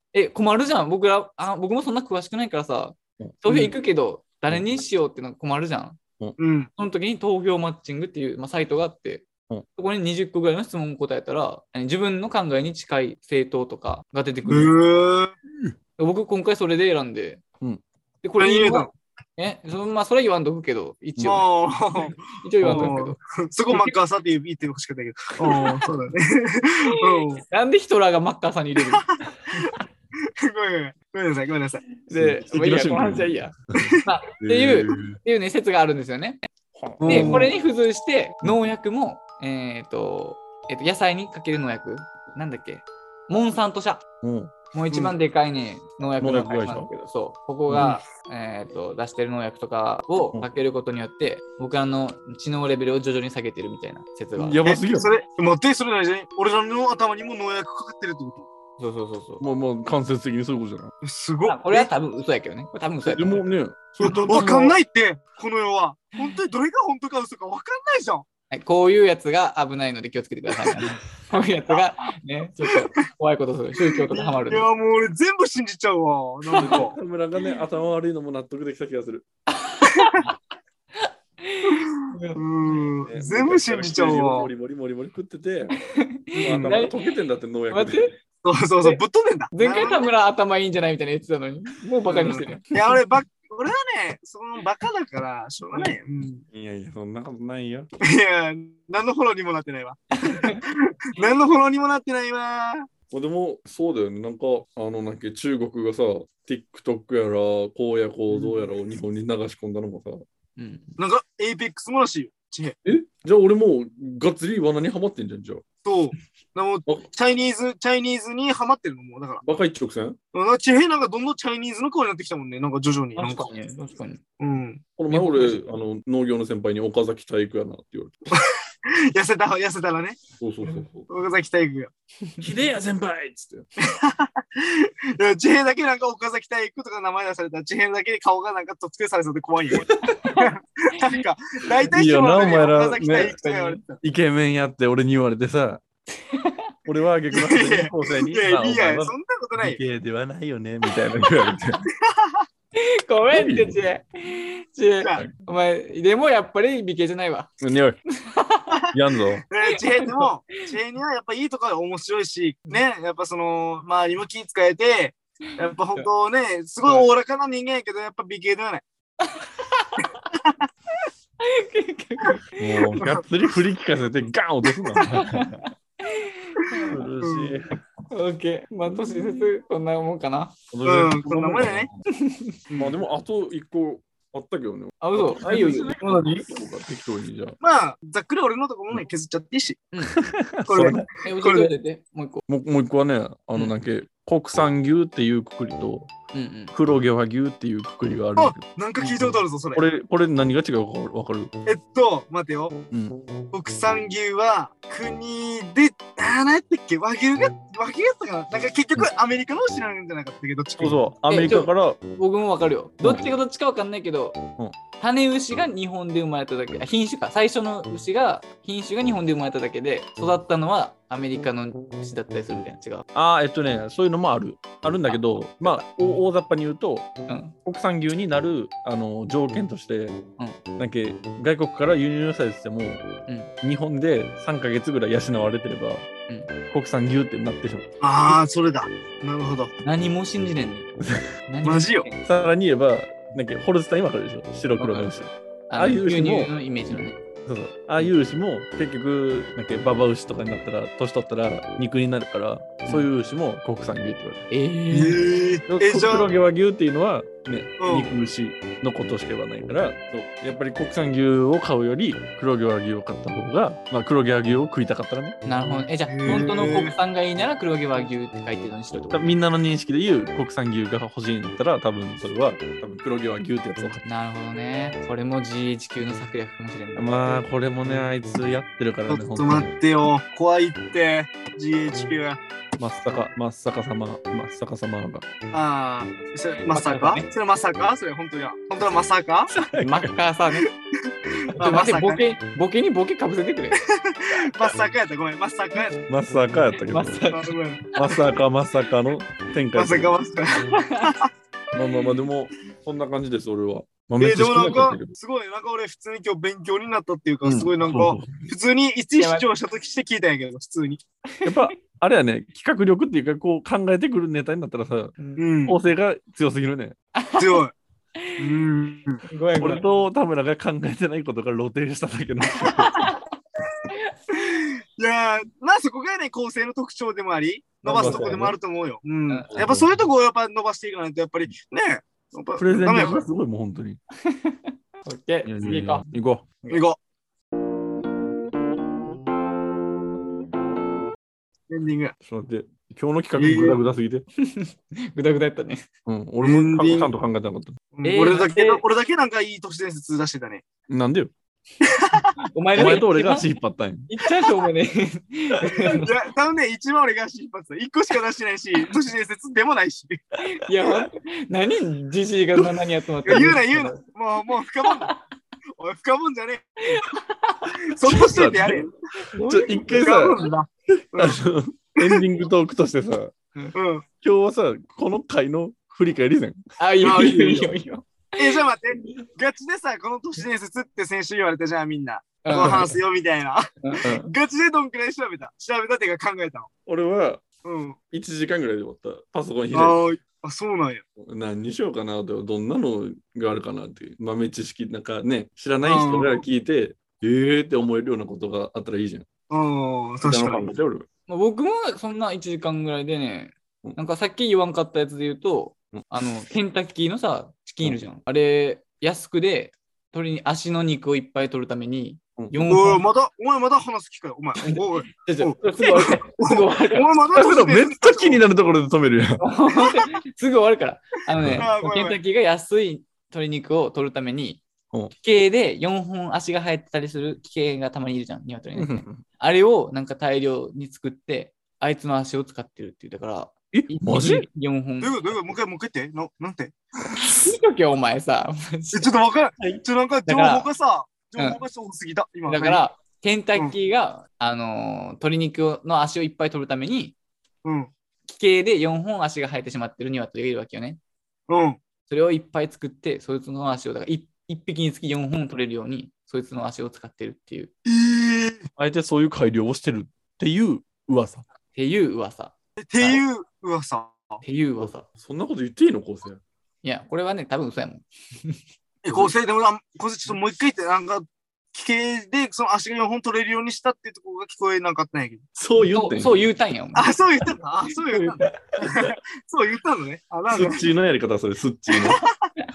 え、困るじゃん。僕ら、あ、僕もそんな詳しくないからさ、投票行くけど、誰にしようってのが困るじゃん。うん。その時に投票マッチングっていう、まあ、サイトがあって、うんそこに20個ぐらいの質問を答えたら、え自分の考えに近い政党とかが出てえくる。ー。僕、今回それで選んで。うんで、これ何入れたのえそのまあ、それは言わんとくけど、一あ応、一応言わんとくけど。あ。そこマッカーさんって言ってほしかったけ ど。ああ、そうだね。うん。なんでヒトラーがマッカーさんに 入れるごめんごめんごめんなさい、ごめんなさい。で、うんまあ、いいや、行きましょうこの話はいいや。まあ、っていう、っていうね、説があるんですよね。うんで、これに付随して、農薬も、えっ、と、えっ、と、野菜にかける農薬、なんだっけ、モンサント社。うん。もう一番でかいね、農薬農の薬会社なんだけど、そう、ここが、えー、と出してる農薬とかをかけることによって、僕らの知能レベルを徐々に下げてるみたいな説がある。やばえすぎよ。それ、待って、それ何じゃない俺らの頭にも農薬かかってるってこそうそうそうそう。まあまあ、間接的にそういうことじゃない。とすごまあっ。これは多分嘘やけどね。これ多分嘘やでと思うもね、それ。わかんないいって、この世は。本当にどれが本当か嘘かわかんないじゃん。はいこういうやつが危ないので気をつけてください、ね。こういうやつがね、ちょっと怖いことする。宗教とかハマるいんで。や、もう俺全部信じちゃうわ。なんでか。田村がね、頭悪いのも納得できた気がする。 うーん。全部信じちゃうわも。りもりもりもり食ってて、頭が溶けてんだって農薬待っで。て、そうそうそう、ぶっ飛んでんだ。前回田村頭いいんじゃないみたいな言ってたのに、もうバカにしてる。いや、俺、ば、俺はね、そのバカだから、しょうがないよ。うんいやいや、そんなことないよ。いや、何のフォローにもなってない わ。何のフォローにもなってないわ。まあでも、そうだよね。なんか、あの、なんか中国がさ、TikTok やら、こうやこうどうやらを日本に流し込んだのもさ、うん、なんか、エイペックスもらしいよ。ちへ。えじゃあ俺もうがっつり罠にはまってんじゃん、じゃあ。そう。なもうおチャイニーズ、チャイニーズにハマってるのもう、だから。バカ一直線なんか地平なんかどんどんチャイニーズの顔になってきたもんね。なんか徐々に。なん確かか。にね、確かに。うん。この前俺、あの農業の先輩に岡崎体育やなって言われて。痩せた、痩せたらね。そうそうそうそう。岡崎体育が。秀也先輩っつって。でも地平だけなんか岡崎体育とか名前出されたら地平だけで顔がなんか特定されそうで怖いよ。なんか、大体いいよな人の中にお前ら岡崎体育とか言われてた。イケメンやって俺に言われてさ。 俺は逆のいやいや高生いやいや、そまんなことあないよ。形ではないよね、みたいな言われて。ごめんって、ちえ。ちえじゃあ、お前、でもやっぱり美形じゃないわ。匂い。やんぞ。ね地平でも、地平にはやっぱいいところ面白いし、ね、やっぱその、周りも気使えて、やっぱ本当ね、すごいおおらかな人間やけど、やっぱ美形ではない。 もう、がっつり振り聞かせて、ガン落とすな。苦しい。オッケー。まあ、年節、こんなもんかな。うんこんなもんやね。まあでも、あと一個あったけどね。あ、嘘。いいよ、いいよ。まだに適当にじゃあ。まあ、ざっくり俺のとこもね、削っちゃっていいし うん。これ、え、教えて教えて、もう一個。もうもう一個はね、あうのんだけ、国産牛っていうくくりとうんうん。黒毛和牛っていうくくりがあるんだけど。なんか聞いたことあるぞ、それこ。れ、これ何が違うかわかるえっと、待てよ。うん。国産牛は国で、あー、なんやったっけ和牛が、和牛やったかななんか結局アメリカの知らんじゃなかったけど、そうそう、アメリカから、僕もわかるよ。どっちがどっちかわかんないけど、うん種牛が日本で生まれただけ、あ品種か、最初の牛が、品種が日本で生まれただけで、育ったのはアメリカの牛だったりするみたいな、違う。ああ、えっとね、そういうのもある。あるんだけど、まあ、お大雑把に言うと、うん。国産牛になるあの条件として、なんか外国から輸入されてても、日本で3ヶ月ぐらい養われてれば、国産牛ってなってしまうああ、それだ。なるほど。何も信じれんねん。何もマジよ信じれん。さらに言えばなんかホルスタインわかるでしょ白黒の牛そうああああいいうう牛牛も乳のイメージのね。そうああいう牛も結局なんかババ牛とかになったら年取ったら肉になるからそういう牛も国産牛って言われてるええー、ー、え、じゃ黒あ、毛和牛っていうのは、ねうん肉牛のことしか言わないからそうやっぱり国産牛を買うより黒毛和牛を買った方が、まあ、黒毛和牛を食いたかったらねなるほど。え、じゃあ、へー本当の国産がいいなら黒毛和牛って書いてるのにしろってこだとみんなの認識で言う国産牛が欲しいんだったら多分それは多分黒毛和牛ってやつを買っなるほどね。これも GHQ の策略かもしれない。たまあこれもねあいつやってるかちらねょっと本当に待ってよ。怖いって、GHQ が。まっさかまっさか様まっさか様がああ、それまさまかさかねそれまさかそれ本当には。本当はまさかマッカーさね。あま待っさかて、ボケ、ボケにボケかぶせてくれ。まさかやった。ごめん、まさかやった。まっさかやったけどまさか。あごめんまさかまさかの展開まさかまさか。まあまあまあでもそんな感じです俺は、まあ、えめー、っちでゃもなんかっかたけど、すごい、なんか俺普通に今日勉強になったっていうか、うんすごいなんそうかそ、普通に一視聴者として聞いたんやけど、普通に。うやっぱあれやね企画力っていうかこう考えてくるネタになったらさうん、構成が強すぎるね強い。うん。ごめん、ごめ俺ん。と田村が考えてないことが露呈しただけ いのやー、まあそこがね、構成の特徴でもあり、伸ばすとこでもあると思うよ。うん。うんやっぱそういうとこをやっぱ伸ばしていかないと、やっぱりね、やっぱプレゼンダメや力からがすごいもう本当にオッケー、次行こう行こう行こう。エンディング。ちょっと待って、今日の企画グダグダすぎて。う。ぐだぐだやったね。うん、俺もかエンディングちゃんと考えてなかった。うんえー俺だけ、えー俺だけなんかいい都市伝説出してたね。なんでよ。おお前前と俺が足し。引っ張ったんや。いっちゃうしょ、お前ね。いや、多分ね、一番俺が一発だ。一個しか出してないし、都市伝説でもないし。いや、ほんと何、じじいが7に集まって言うな言うな。。もう、もう深もんだ。おい、深もんじゃねえ。そっとしといてやれ。ちょ、一回さ、深あもんだ。の、エンディングトークとしてさ、うん。今日はさ、この回の振り返りせん。あ、いいよ、あいいよ、いいいいよよ、いいよ。えー、じゃあ待って。ガチでさ、この都市伝説って先週言われたじゃん、みんな。うんこう話すよ、みたいな。うんガチでどんくらい調べた調べたっていうか考えたの。俺はうん。 1時間ぐらいで終わった。パソコあン開いて。ーあ、そうなんや。何にしようかなと、どんなのがあるかなっていう。豆知識、なんかね、知らない人から聞いて、えーって思えるようなことがあったらいいじゃん。うん、確か歌のに話。だよ俺はまあ、僕もそんな1時間ぐらいでね、うんなんかさっき言わんかったやつで言うと、うんあの、ケンタッキーのさ、チキンいるじゃん。あれ、安くで、鶏に足の肉をいっぱい取るためにうん、 4おい、本。また、お前また話す機会、お前。おい、ちょちょすぐ終わるからすぐ終わる かお前またあそうだ都市伝 めっ説ちゃ気になるところで止めるやん。ら。すぐ終わるから。あのねあご、めケんンタッキーが安い鶏肉を取るためにうん、奇形で4本足が生えてたりする奇形がたまにいるじゃん、鶏ね。あれをなんか大量に作って、あいつの足を使ってるって言うだから、え、マジ ?4 本どう。いうことどういうこともう一回、もう一回言って。ななんて見とけよ、お前 さ。マえジでちょっとわからん。ちょ、なんか情報がさ、だから情報が多すぎた。今。だか、ら、ケンタッキーが、あのー鶏肉の足をいっぱい取るために、うん。奇形で4本足が生えてしまってる鶏がいるわけよね。うん。それをいっぱい作って、そいつの足を、だから 1, 匹につき4本取れるように、そいつの足を使ってるっていう、っえー、っあえてそういう改良をしてるっていう噂。ていう噂。ていう噂。っていう噂。そんなこと言っていいの、構成。いや、これはね、多分嘘やもん。え、構成でも、あ構成ちょっともう一回言って、なんか、奇形で、その足が4本取れるようにしたっていうところが聞こえなかったんやけど。そう言っそて。うんそう言うたんや、お前。あ、そう言ったんだ。あ、そう言ったんだ。 そう言ったのね。あ、なんスかッチーのやり方、それ、スッチー